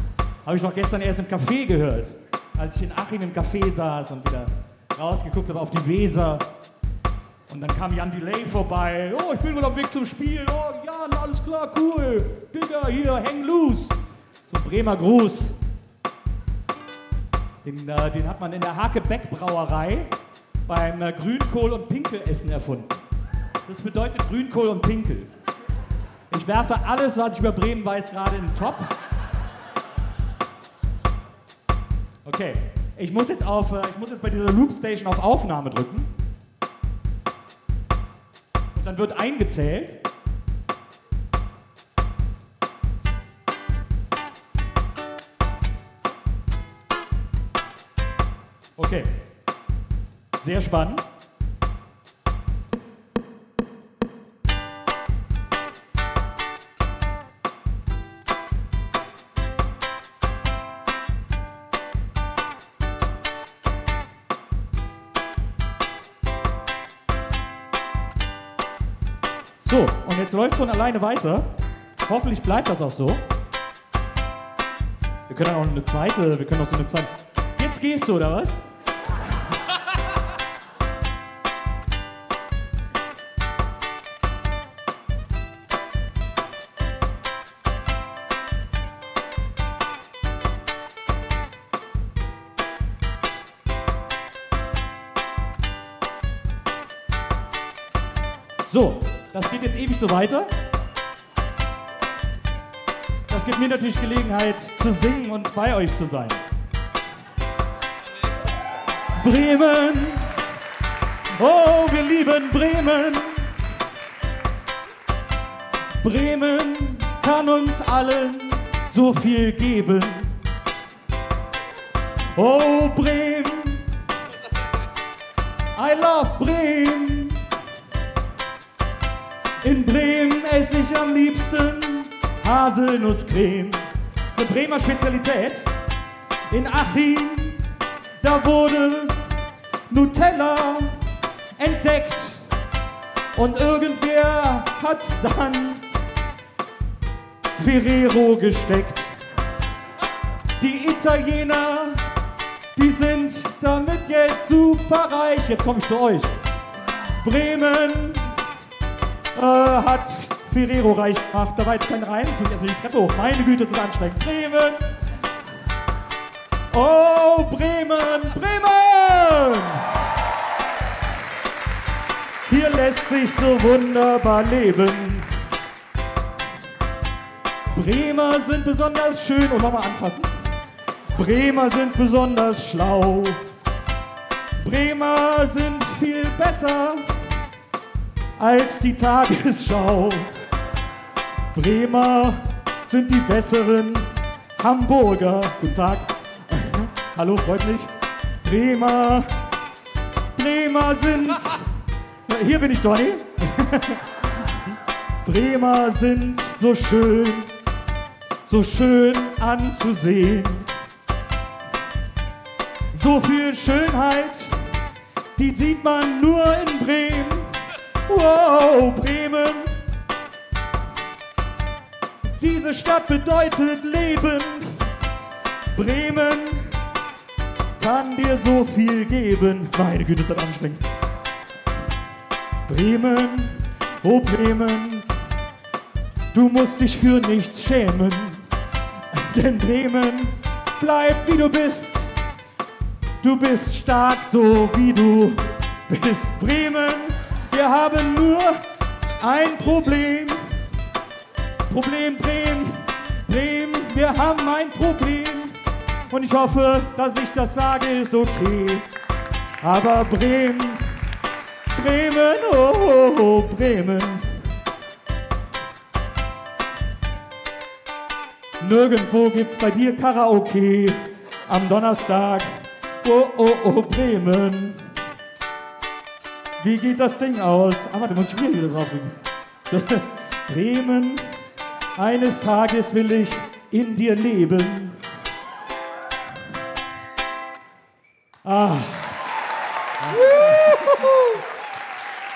Habe ich noch gestern erst im Café gehört, als ich in Achim im Café saß und wieder rausgeguckt habe auf die Weser. Und dann kam Jan Delay vorbei. Oh, ich bin wohl am Weg zum Spiel. Oh, Jan, alles klar, cool. Digga, hier, hang loose. So ein Bremer Gruß. Den, äh, den hat man in der Hake-Beck-Brauerei beim äh, Grünkohl- und Pinkelessen erfunden. Das bedeutet Grünkohl und Pinkel. Ich werfe alles, was ich über Bremen weiß, gerade in den Topf. Okay, ich muss jetzt, auf, äh, ich muss jetzt bei dieser Loop Station auf Aufnahme drücken. Und dann wird eingezählt. Okay, sehr spannend. So, und jetzt läuft schon alleine weiter. Hoffentlich bleibt das auch so. Wir können auch eine zweite, wir können auch so eine zweite. Jetzt gehst du, oder was? So, das geht jetzt ewig so weiter. Das gibt mir natürlich Gelegenheit zu singen und bei euch zu sein. Bremen, oh, wir lieben Bremen. Bremen kann uns allen so viel geben. Oh, Bremen, I love Bremen. In Bremen esse ich am liebsten Haselnusscreme. Ist eine Bremer Spezialität. In Achim, da wurde Nutella entdeckt. Und irgendwer hat's dann Ferrero gesteckt. Die Italiener, die sind damit jetzt superreich. Jetzt komme ich zu euch. Bremen, äh, hat Ferrero reich gemacht. Da war jetzt kein Reim. Ich muss erstmal die Treppe hoch. Meine Güte, das ist anstrengend. Bremen! Oh, Bremen! Bremen! Hier lässt sich so wunderbar leben. Bremer sind besonders schön. Und nochmal Oh, anfassen. Bremer sind besonders schlau. Bremer sind viel besser als die Tagesschau. Bremer sind die besseren Hamburger. Guten Tag. Hallo, freut mich. Bremer. Bremer sind. Na, hier bin ich, Donny. Bremer sind so schön, so schön anzusehen. So viel Schönheit, die sieht man nur in Bremen. Wow, Bremen. Diese Stadt bedeutet Leben. Bremen kann dir so viel geben. Meine Güte, ist das anstrengend. Bremen, oh Bremen, du musst dich für nichts schämen. Denn Bremen, bleib wie du bist. Du bist stark, so wie du bist. Bremen, wir haben nur ein Problem. Problem, Bremen, Bremen, wir haben ein Problem. Und ich hoffe, dass ich das sage, ist okay. Aber Bremen, Bremen, oh, oh, oh Bremen. Nirgendwo gibt's bei dir Karaoke am Donnerstag. Oh, oh, oh, Bremen. Wie geht das Ding aus? Ah, warte, muss ich hier wieder drauflegen. So, Bremen, eines Tages will ich in dir leben. Ah. Juhu.